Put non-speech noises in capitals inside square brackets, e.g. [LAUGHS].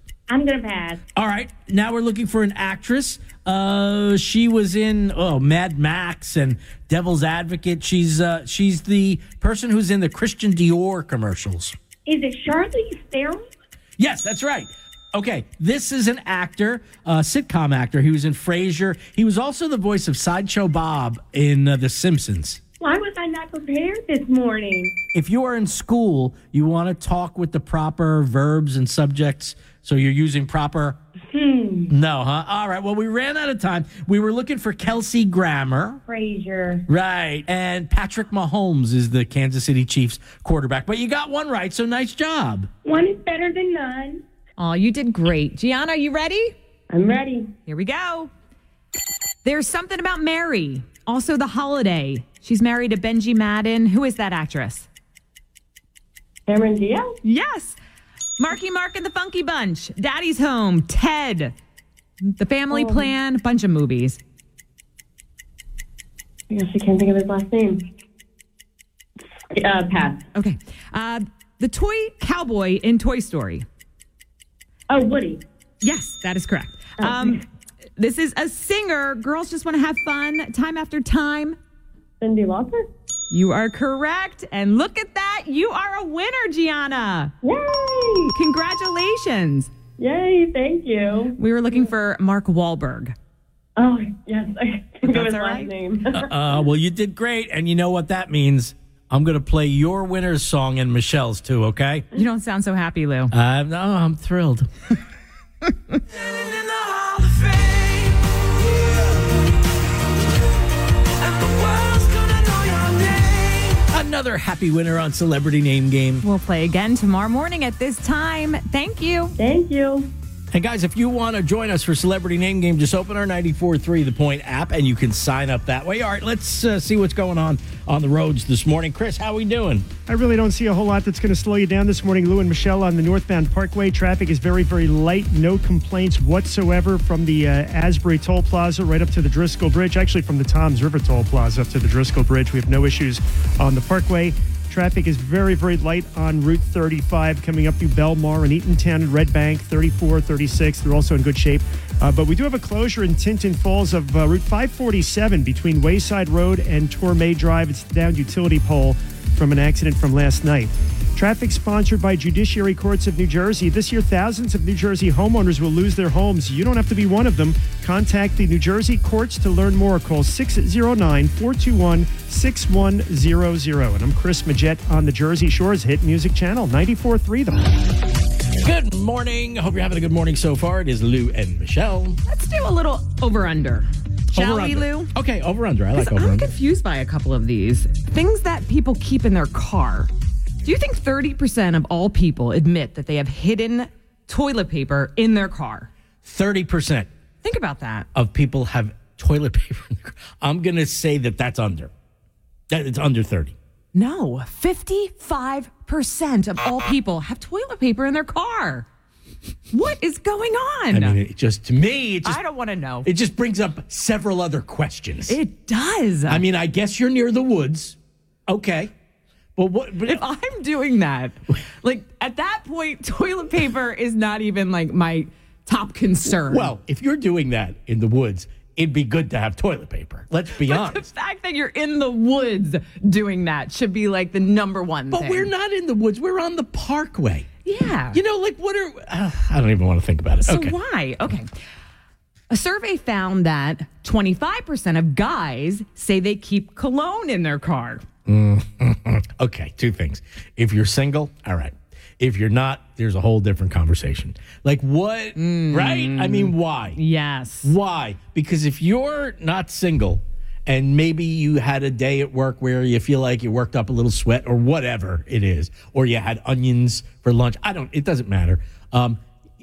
I'm going to pass. All right, now we're looking for an actress. Uh, she was in oh Mad Max and Devil's Advocate. She's uh, she's the person who's in the Christian Dior commercials. Is it Charlize Theron? Yes, that's right. Okay, this is an actor, a sitcom actor. He was in Frasier. He was also the voice of Sideshow Bob in uh, The Simpsons. Why was I not prepared this morning? If you are in school, you want to talk with the proper verbs and subjects, so you're using proper. No, huh? All right. Well, we ran out of time. We were looking for Kelsey Grammer. Frasier. Right. And Patrick Mahomes is the Kansas City Chiefs quarterback. But you got one right, so nice job. One is better than none. Oh, you did great. Gianna, are you ready? I'm ready. Here we go. There's something about Mary. Also, the holiday. She's married to Benji Madden. Who is that actress? Cameron Diaz. Yes. Marky Mark and the Funky Bunch. Daddy's Home. Ted. The Oh. Family Plan. Bunch of movies. I guess I can't think of his last name. Uh, pass. Okay. Uh, the toy cowboy in Toy Story. Oh, Woody. Yes, that is correct. Oh. Um, this is a singer. Girls just want to have fun time after time. Cindy Lauper? You are correct. And look at that. You are a winner, Gianna. Yay! Congratulations. Yay, thank you. We were looking for Mark Wahlberg. Oh, yes, I think it That's was all my right. name. [LAUGHS] Uh, well, you did great. And you know what that means? I'm going to play your winner's song and Michelle's too, okay? You don't sound so happy, Lou. Uh, no, I'm thrilled. Another happy winner on Celebrity Name Game. We'll play again tomorrow morning at this time. Thank you. thank you. And guys, if you want to join us for Celebrity Name Game, just open our 94.3 The Point app and you can sign up that way. All right, let's uh, see what's going on on the roads this morning. Chris, how we doing? I really don't see a whole lot that's going to slow you down this morning. Lou and Michelle on the northbound Parkway. Traffic is very, very light. No complaints whatsoever from the uh, Asbury Toll Plaza right up to the Driscoll Bridge. Actually, from the Toms River Toll Plaza up to the Driscoll Bridge. We have no issues on the Parkway. Traffic is very, very light on Route 35 coming up through Belmar and Eatontown and Red Bank, 34, 36. They're also in good shape. Uh, but we do have a closure in Tinton Falls of uh, Route 547 between Wayside Road and Tormay Drive. It's down utility pole from an accident from last night. Traffic sponsored by Judiciary Courts of New Jersey. This year, thousands of New Jersey homeowners will lose their homes. You don't have to be one of them. Contact the New Jersey courts to learn more. Call 609 421 6100. And I'm Chris Majette on the Jersey Shores Hit Music Channel 94.3. The- Good morning. Hope you're having a good morning so far. It is Lou and Michelle. Let's do a little over under. Shall Over we, under. Lou? Okay, over under. I like over I'm under. confused by a couple of these things that people keep in their car. Do you think 30% of all people admit that they have hidden toilet paper in their car? 30% Think about that. of people have toilet [LAUGHS] paper in their car. I'm going to say that that's under. That it's under 30. No, 55% of all people have toilet paper in their car. What is going on? I mean, it just to me, it just I don't want to know. it just brings up several other questions. It does. I mean, I guess you're near the woods. Okay. But what but if I'm doing that, like at that point, toilet paper is not even like my top concern. well, if you're doing that in the woods, it'd be good to have toilet paper. Let's be But the honest. fact that you're in the woods doing that should be like the number one But thing. we're not in the woods. We're on the parkway. Yeah. You know, like what are uh, I don't even want to think about it. so okay. why? Okay. A survey found that 25% of guys say they keep cologne in their car. Okay, two things. If you're single, all right. If you're not, there's a whole different conversation. Like what? Right? I mean, why? Yes. Why? Because if you're not single and maybe you had a day at work where you feel like you worked up a little sweat or whatever it is, or you had onions for lunch, I don't, it doesn't matter. Um,